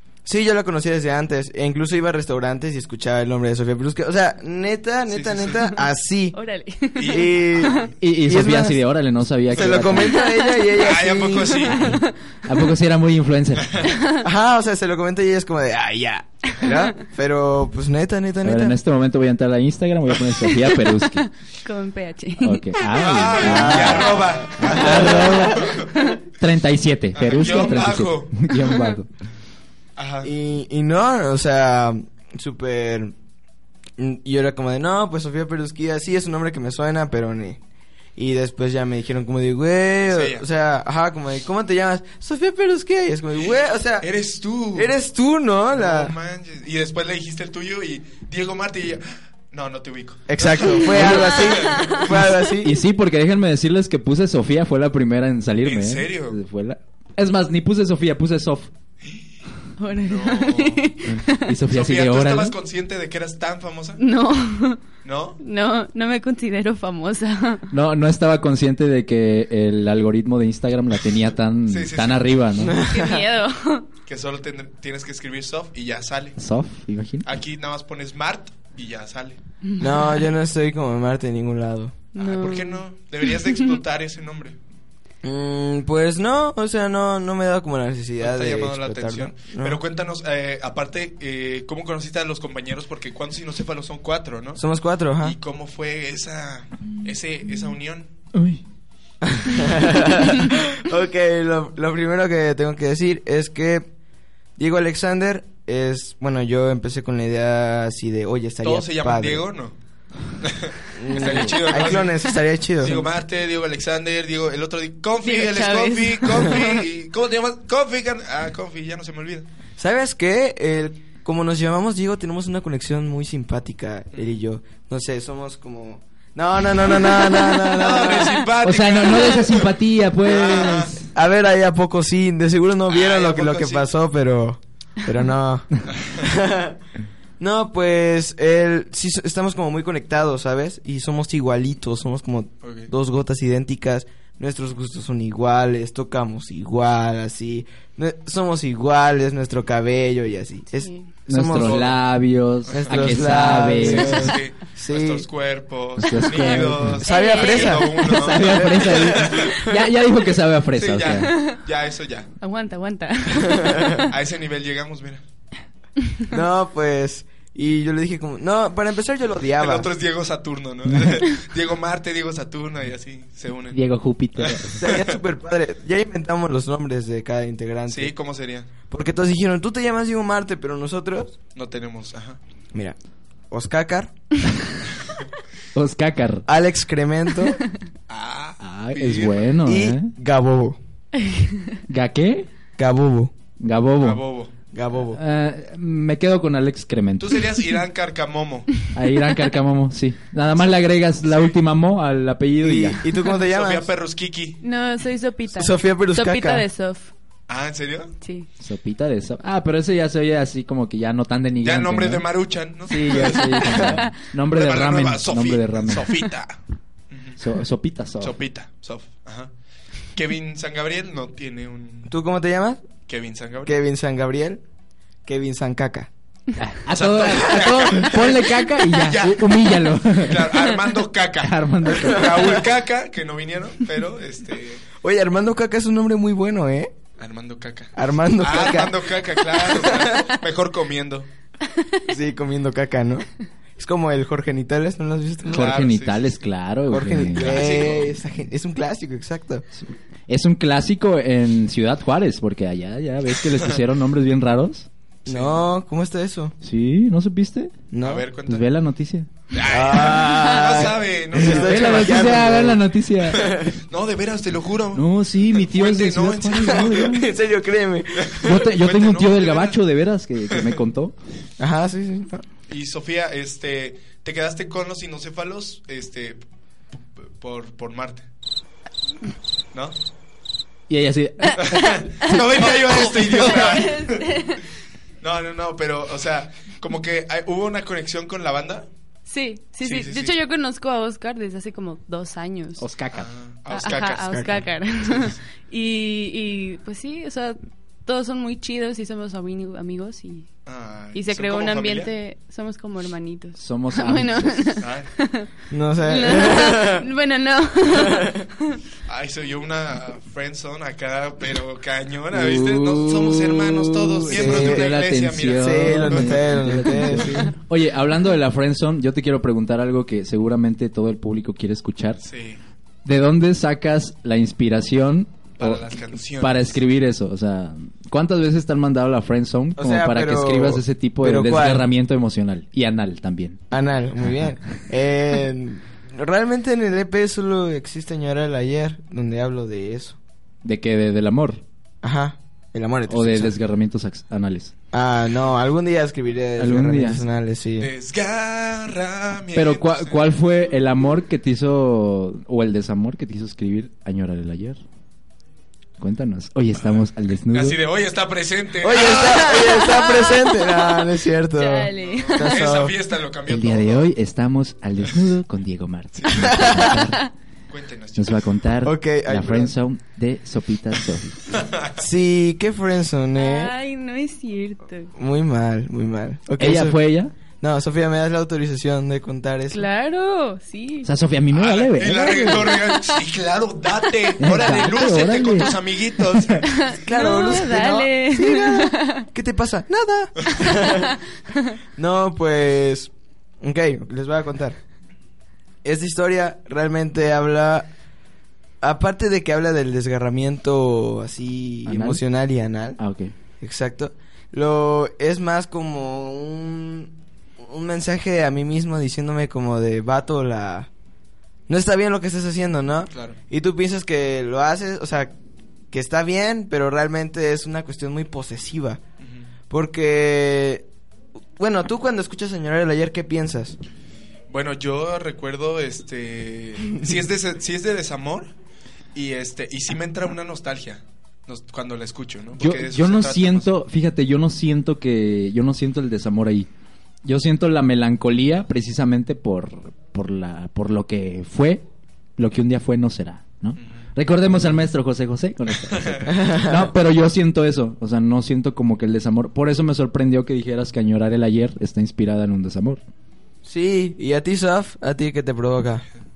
Sí, yo la conocí desde antes. E incluso iba a restaurantes y escuchaba el nombre de Sofía Perus. que- O sea, neta, Sí, neta, sí, sí. neta, así. Órale. Y, Y, y es Sofía más, así de, órale, no sabía que Se lo era- comenta ella y ella Ay, ¿a sí. poco sí? ¿A poco sí era muy influencer? Ajá, o sea, se lo comenta y ella es como de, ah, ya. ¿verdad? Pero, pues, neta, neta, A ver, neta. en este momento voy a entrar a Instagram, voy a poner Sofía Peruski. con PH. Ok. Ah, Ay, ah. ya roba. Arroba 37, Ajá, Perusca Ah, guión 37. bajo. Guión bajo. Ajá. Y, y no, o sea, súper... mm, Y yo era como de, no, pues Sofía Perusquía, sí es un nombre que me suena, pero ni... Y después ya me dijeron como de, güey, o- Sí, ya. o, sea, ajá, como de, ¿cómo te llamas? Sofía Perusquía, y es como de, güey, o sea, eres, Eres tú. tú, ¿no? La... No manches. Y después le dijiste el tuyo y Diego Marte y ella, no, no te ubico. Exacto, fue algo así, fue algo así. Y sí, porque déjenme decirles que puse Sofía, fue la primera en salirme. ¿En ¿eh? serio? Fue la- Es más, ni puse Sofía, puse Sof. Órale. Y Sofía, Sofía, sigue ¿tú ahora. estabas consciente de que eras tan famosa? No, ¿No? no, no me considero famosa. No, no estaba consciente de que el algoritmo de Instagram la tenía tan, Sí, sí, tan sí. arriba, ¿no? Qué miedo. Que solo ten- tienes que escribir soft y ya sale. Sof, imagina. Aquí nada más pones Mart y ya sale. No, yo no estoy como Marte en ningún lado. Ay, No. ¿Por qué no? Deberías de explotar ese nombre. Mm, pues no, o sea, no, no me da como la No necesidad te ha de llamado la explotarlo. atención. No. Pero cuéntanos, eh, aparte, eh, ¿cómo conociste a los compañeros? Porque cuántos sinocéfalos son cuatro, ¿no? Somos cuatro, ajá. ¿Y cómo fue esa, ese, esa unión? Uy. ok, lo, lo primero que tengo que decir es que Diego Alexander es, bueno, yo empecé con la idea así de, oye, estaría ¿Todos se llaman padre. Diego? No. Mm, Estaría chido, Hay ¿no? clones, estaría chido. Diego Marte, Diego Alexander, Diego, el otro, Diego- Confi, Diego él es Chávez. Confi, Confi, y- ¿cómo te llamas? Confi, can- ah, Confi, ya no se me olvida. ¿Sabes qué? El- como nos llamamos Diego, tenemos una conexión muy simpática, él y yo. No sé, somos como... No, no, no, no, no, no, no, No, no. re simpático. O sea, no, no de esa simpatía, Ah, pues. A ver, ahí a poco sí, de seguro no Ay, vieron ¿a lo que, lo poco que sí? pasó, pero pero no. no, pues él sí so- estamos como muy conectados, ¿sabes? Y somos igualitos, somos como Ok. dos gotas idénticas, nuestros gustos son iguales, tocamos igual, así. nue- somos iguales, nuestro cabello y así. Es- Sí. Nuestros somos- labios, a Nuestros qué Ah, sí, sabes. labios. sí, sí. Sí. Nuestros cuerpos, Nuestros unidos. cuerpos. Sabe a Eh. fresa. Siendo uno. Sabe a fresa. Ya, ya dijo que sabe a Sí, fresa. o sea. ya, ya, eso ya. Aguanta, aguanta. A ese nivel llegamos, mira. No, pues Y yo le dije como, no, para empezar yo lo odiaba. El otro es Diego Saturno, ¿no? Diego Marte, Diego Saturno y así se unen. Diego Júpiter. Sería súper padre. Ya inventamos los nombres de cada integrante. Sí, ¿cómo sería? Porque todos dijeron, tú te llamas Diego Marte, pero nosotros... No tenemos, ajá. Mira, Oscacar, Oscacar. Alex Cremento Ah, Ah, es bien. bueno, y ¿eh? Gabobo. ¿Ga qué? Gabobo. Gabobo. a bobo. Gabobo. Eh, me quedo con Alex Cremento. Tú serías Irán Carcamomo. A Irán Carcamomo, sí. Nada más le agregas la última mo al apellido y ¿Y, ya. y tú cómo te Sofía llamas? Perruskiki. No, soy Sopita. Sofía Peruscaca. Sopita de Sof. Ah, ¿en serio? Sí. Sopita de eso. Ah, pero eso ya se oye así como que ya no tan denigrante. Ya nombres ¿no? de Maruchan, ¿no? Sí, ya sí. ya. Nombre de, Barra ramen. Nueva, Sofi, Nombre de ramen. Sofita. So- sopita, so. Sopita. Sof. Ajá. Kevin San Gabriel no tiene un... ¿Tú cómo te llamas? Kevin San Gabriel. Kevin San Gabriel. Kevin San Caca. Ah, A todo, a todo, ponle caca y ya, Ya. hu- humíllalo. Claro, ah, Armando Caca. Armando Caca. Raúl Caca, que no vinieron, pero este... Oye, Armando Caca es un nombre muy bueno, ¿eh? Armando Caca. Armando Ah, Caca. Armando Caca, claro. claro. Mejor comiendo. Sí, comiendo caca, ¿no? Es como el Jorge Nitales, ¿no lo has visto? Jorge Claro, sí, Nitales, claro. Jorge güey. Nitales. esa gen- Es un clásico, exacto. Es un clásico en Ciudad Juárez, porque allá ya ves que les pusieron nombres bien raros. No, ¿cómo está eso? Sí, ¿no supiste? No. A ver, cuenta. Pues ve la noticia. Ah. no sabe, no sabe. Ve la noticia, ve la noticia. No, de veras, te lo juro. No, sí, mi tío es de Fuente, Ciudad no, en serio. Juárez. no, de en veras. serio, créeme. Yo, te- yo tengo un Fuente, tío no, del de veras. gabacho, de veras, que, que me contó. Ajá, sí, sí. no. Y Sofía, este, te quedaste con los inocéfalos, este, p- p- por, por Marte. ¿No? Y ella así... No venía yo a este idiota. No, no, no, pero, o sea, como que hay- hubo una conexión con la banda. Sí, sí, sí. Sí, sí, de sí. hecho, yo conozco a Oscar desde hace como dos años. Oscaca. Ah, A Ajá, Oscacas. a Oscacar. y, y pues sí, o sea, todos son muy chidos y somos ami- amigos y, Ay, y se Ah, ¿son creó como un familia? Ah. ambiente, somos como hermanitos. Somos bueno, Ay, No eh, sé. no, bueno, no. ay, soy yo una friendzone acá, pero cañona, ¿viste? No, somos hermanos todos, miembros sí, de una la iglesia, mira. atención. sí, lo noté, lo noté, sí. Oye, hablando de la Friendzone, yo te quiero preguntar algo que seguramente todo el público quiere escuchar. Sí, ¿De dónde sacas la inspiración para o- las canciones. para escribir eso? O sea, ¿cuántas veces te han mandado la Friendzone O como sea, para pero- que escribas ese tipo de ¿pero cuál? desgarramiento emocional? Y anal también. Anal, muy bien. Eh, realmente en el EP solo existe Señora el Ayer, donde hablo de eso. ¿De que ¿De, ¿Del amor? Ajá, el amor ¿O de heterosexual. desgarramientos ax- anales? Ah, no, algún día escribiré Algún desgarramientos día. anales, sí. Eh, Desgarra Pero ¿cuál, ¿cuál fue el amor que te hizo, o el desamor que te hizo escribir Añorar el ayer? Cuéntanos. Ah, Hoy estamos al desnudo. Así de hoy está presente. Ah, Oye, está, oye, está presente. No, no es cierto. Chale. Está Esa soft. fiesta lo cambió El día todo. de hoy estamos al desnudo con Diego Martí. Cuéntenos, Nos va a chicos. contar Ok, ay, la perdón. friendzone de Sopita Sofi. Sí, qué friendzone, ¿eh? Ay, no es cierto. Muy mal, muy mal. Ok, ¿Ella Sof- fue ella? No, Sofía, ¿me das la autorización de contar eso? Claro, sí. O sea, Sofía, a mí me Ah, vale, y la ¿eh? regaló, regaló. Sí, claro, date. Órale, Date, lúcete órale. con tus amiguitos. Claro, No, Luz, ¿no? dale. Sí, nada. ¿Qué te pasa? Nada. no, pues... Ok, les voy a contar. Esta historia realmente habla... Aparte de que habla del desgarramiento así Anal. emocional y anal. Ah, ok. Exacto. Lo es más como un, un mensaje a mí mismo diciéndome como de vato la no está bien lo que estás haciendo, ¿no? Claro. Y tú piensas que lo haces, o sea, que está bien, pero realmente es una cuestión muy posesiva, porque bueno, tú cuando escuchas señora el ayer, ¿qué piensas? Bueno, yo recuerdo, este, si es de, si es de desamor y este, y sí me entra una nostalgia nos- cuando la escucho, ¿no? Yo, Porque de eso yo se no trata pues. siento, fíjate, yo no siento que, yo no siento el desamor ahí. Yo siento la melancolía precisamente por, por la, por lo que fue, lo que un día fue no será, ¿no? Recordemos al maestro José José con esta receta. No, pero yo siento eso, o sea, no siento como que el desamor. Por eso me sorprendió que dijeras que añorar el ayer está inspirada en un desamor. Sí, y a ti Saf, a ti qué te provoca?